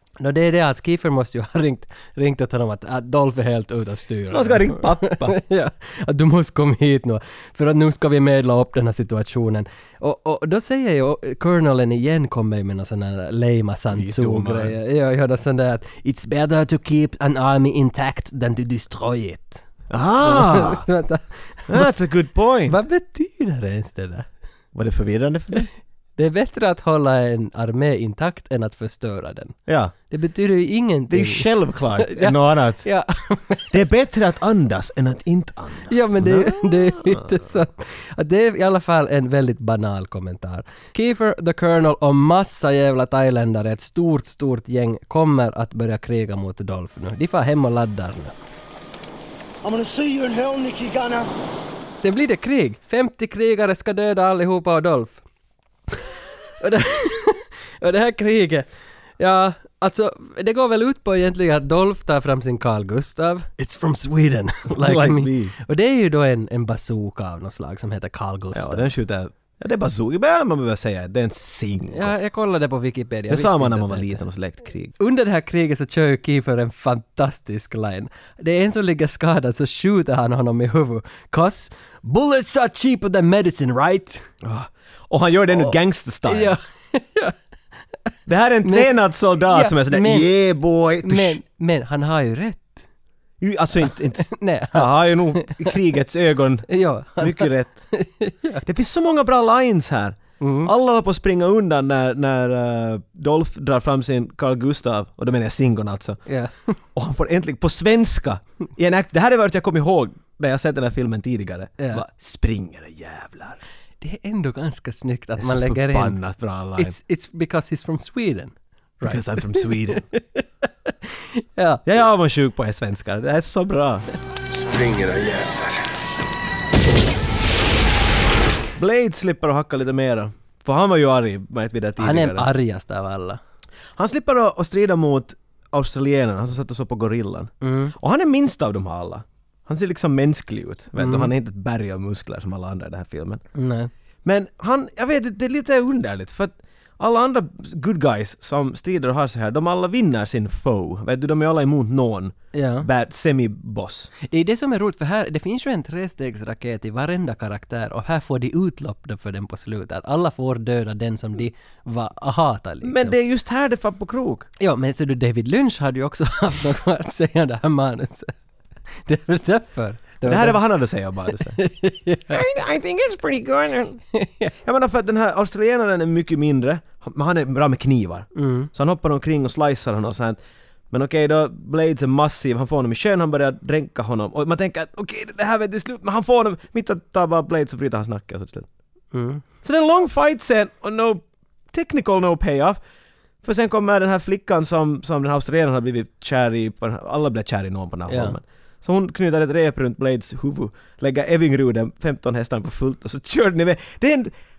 Nå det är det att Kiefer måste ju ha ringt, ringt åt honom att, att Dolph är helt ute och styr. Så han ska ha ringt pappa. ja, att du måste komma hit nu, för att nu ska vi medla upp den här situationen. Och, och då säger ju Colonelen igen kommer ju med någon sån här lame Sanzu-grejer. Ja, ja, någon sån där att “It's better to keep an army intact than to destroy it”. Ah! Så vänta, That's a good point! vad betyder ens det där? Var det förvirrande för dig? Det är bättre att hålla en armé intakt än att förstöra den. Ja. Det betyder ju ingenting. Det är ju självklart Ja. än något annat. Ja, Det är bättre att andas än att inte andas. ja men det, är- det är ju inte så. Att Det är i alla fall en väldigt banal kommentar. Kiefer, the Colonel och massa jävla thailändare, ett stort, stort gäng, kommer att börja kriga mot Dolph nu. De far hem och laddar nu. I'm gonna see you in hell, Nicky Gunner. Sen blir det krig. 50 krigare ska döda allihopa och Dolph. och, det, och det här kriget, ja, alltså det går väl ut på egentligen att Dolph tar fram sin Carl Gustav. It's from Sweden, like, Like me. me. Och det är ju då en, en bazooka av något slag som heter Carl Ja, Gustav. den skjuter... Ja, det är bazooka. Men man behöver säga det är en sing. Ja, jag kollade på Wikipedia. det visste sa man inte när att man var det- liten och släkt krig. Under det här kriget så kör ju Kiefer en fantastisk line. Det är en som ligger skadad så skjuter han honom i huvudet. 'Cause bullets are cheaper than medicine right?' Ah, Och han gör det nu gangster-style. Ja. Det här är en tränad soldat ja, som är sådär men- yeah boy. Men, men han har ju rätt. Ju, Alltså inte... inte Nej, jag han, har ju nog i krigets ögon ja, han, mycket rätt. Det finns så många bra lines här. Mm. Alla håller på att springa undan när, när eh, Dolph drar fram sin Carl Gustav, och då menar jag singon alltså. ja. Och han får äntligen, på svenska, i en act, det här är vad jag kom ihåg när jag sett den här filmen tidigare. Ja. Bara, springer jävlar. Det är ändå ganska snyggt att Det är man så lägger in... förbannat bra line. It's, it's because he's from Sweden. Because I'm from Sweden. Ja, jag är avundsjuk på er svenskar, det här är så bra. Blade slipper att hacka lite mera. För han var ju arg, märkte vi det han är tidigare. den argaste av alla. Han slipper att att strida mot australienarna, han som satt och såg på gorillan. Mm. Och han är minst av dem alla. Han ser liksom mänsklig ut. Vet du? Han är inte ett berg av muskler som alla andra i den här filmen. Mm. Nej. Men han, jag vet inte, det är lite underligt för att alla andra good guys som strider och har sig här, de alla vinner sin foe. Vet du, de är alla emot någon Ja. bad semi-boss. Det är det som är roligt för här, det finns ju en trestegsraket i varenda karaktär och här får de utlopp då för den på slutet. Att alla får döda den som de va, hatar liksom. Men det är just här det faller på krok. Ja, men ser du David Lynch hade ju också haft något att säga om det här manuset. Det är väl därför. Det här är var vad han hade att säga om manuset. I, I think it's pretty good. Jag menar för att den här australienaren är mycket mindre, men han är bra med knivar. Så han hoppar omkring och slicear honom och sånt. Men okej då, Blades är massiv, han får honom i kön, han börjar dränka honom. Och man tänker att okej det här vet du slut, men han får honom, mitt att ta bara Blades så bryter hans nacke och så till slut. Så det är en lång fight sen och no technical no payoff. För sen kommer den här flickan som, som den här australienaren har blivit kär i, på den här, alla blir kär i någon på den här Ja. holmen. Så hon knyter ett rep runt Blades huvud, lägger Evingruden 15 hästar på fullt och så kör den iväg. Det är en,